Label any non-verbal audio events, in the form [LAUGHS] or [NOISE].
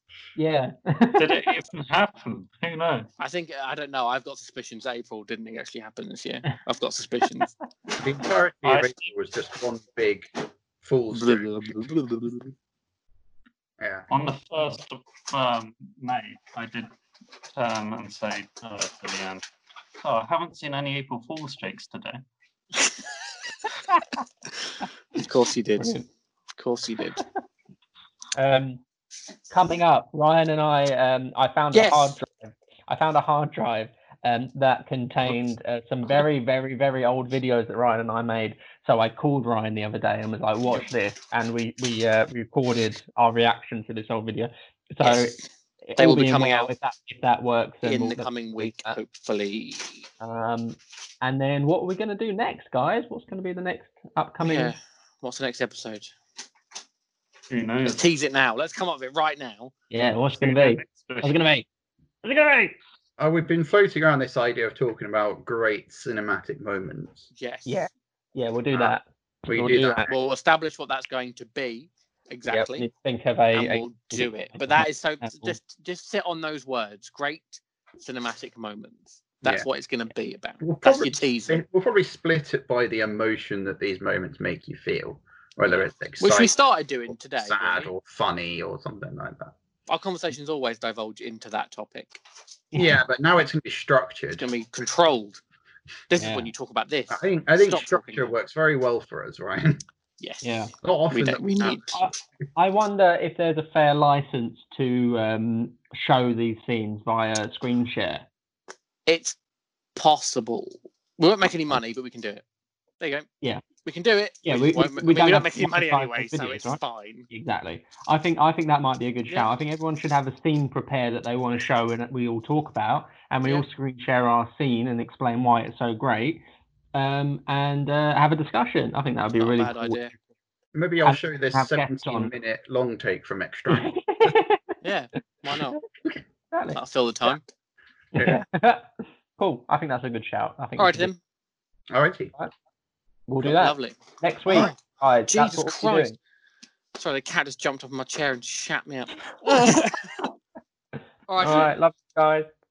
Yeah. Did it even happen? Who knows? I think uh, I don't know. I've got suspicions. that April didn't actually happen this [LAUGHS] year. I've got [LAUGHS] suspicions. The entirety I of it think- was just one big fool's. Yeah. On the first of um, May, I did turn and say uh, to Leanne, "Oh, I haven't seen any April Fool's jokes today." of course you did. Brilliant. Of course you did. Um, coming up, Ryan and I. Um, I found Yes. a hard drive. I found a hard drive. Um, that contained uh, some very, very, very old videos that Ryan and I made. So I called Ryan the other day and was like, "Watch this," and we we uh, recorded our reaction to this old video. So Yes. it They all will be being coming well, out if that, if that works then in we'll the look- coming week, uh, hopefully. Um, and then what are we going to do next, guys? What's going to be the next upcoming? Yeah. What's the next episode? Who Let's Hmm. knows? tease it now. Let's come up with it right now. Yeah, what's going to be? What's going to be? What's it going to be? Uh, we've been floating around this idea of talking about great cinematic moments. Yes. Yeah. Yeah, we'll Uh, Ah, do that. We We'll do do that. that. We'll establish what that's going to be exactly. Yeah, we need to think of a. and a- we'll do [LAUGHS] it. But that is so Apple. just just sit on those words. Great cinematic moments. That's Yeah. what it's gonna be about. We'll That's your probably- teaser. We'll probably split it by the emotion that these moments make you feel, whether it's Which we exciting, started doing today. sad, really. or funny, or something like [LAUGHS] that. Our conversations always divulge into that topic. Yeah, but now it's going to be It's structured. gonna be controlled. This is Yeah. when you talk about this. I think I think Stop talking structure now. works very well for us, Ryan. [LAUGHS] Yes. Yeah. Not often We that don't we have- need Uh, I wonder if there's a fair license to um, show these scenes via screen share. it's possible. We won't make any money, but we can do it. There you go. Yeah. We can do it. Yeah, we, we- won't we ma- I mean, we don't don't, have make to any money monetize anyway, the so videos, it's right? fine. Exactly. I think I think that might be a good Yeah. shout. I think everyone should have a scene prepared that they want to show and that we all talk about, and we Yeah. all screen share our scene and explain why it's so great, um, and uh, have a discussion. I think that would be Not really a bad cool. idea. Maybe I'll And show you this have guests on. 17 minute long take [LAUGHS] from [LAUGHS] Extract. Yeah, why not? Exactly. That'll fill the time. [LAUGHS] cool. I think that's a good shout. I think All we right, should Tim. Alrighty. We'll do that Lovely. next All week. right. guys. That's Jesus what we'll be Christ. doing. Sorry, the cat just jumped off my chair and shat [LAUGHS] me up. [LAUGHS] All right, All right, love you guys.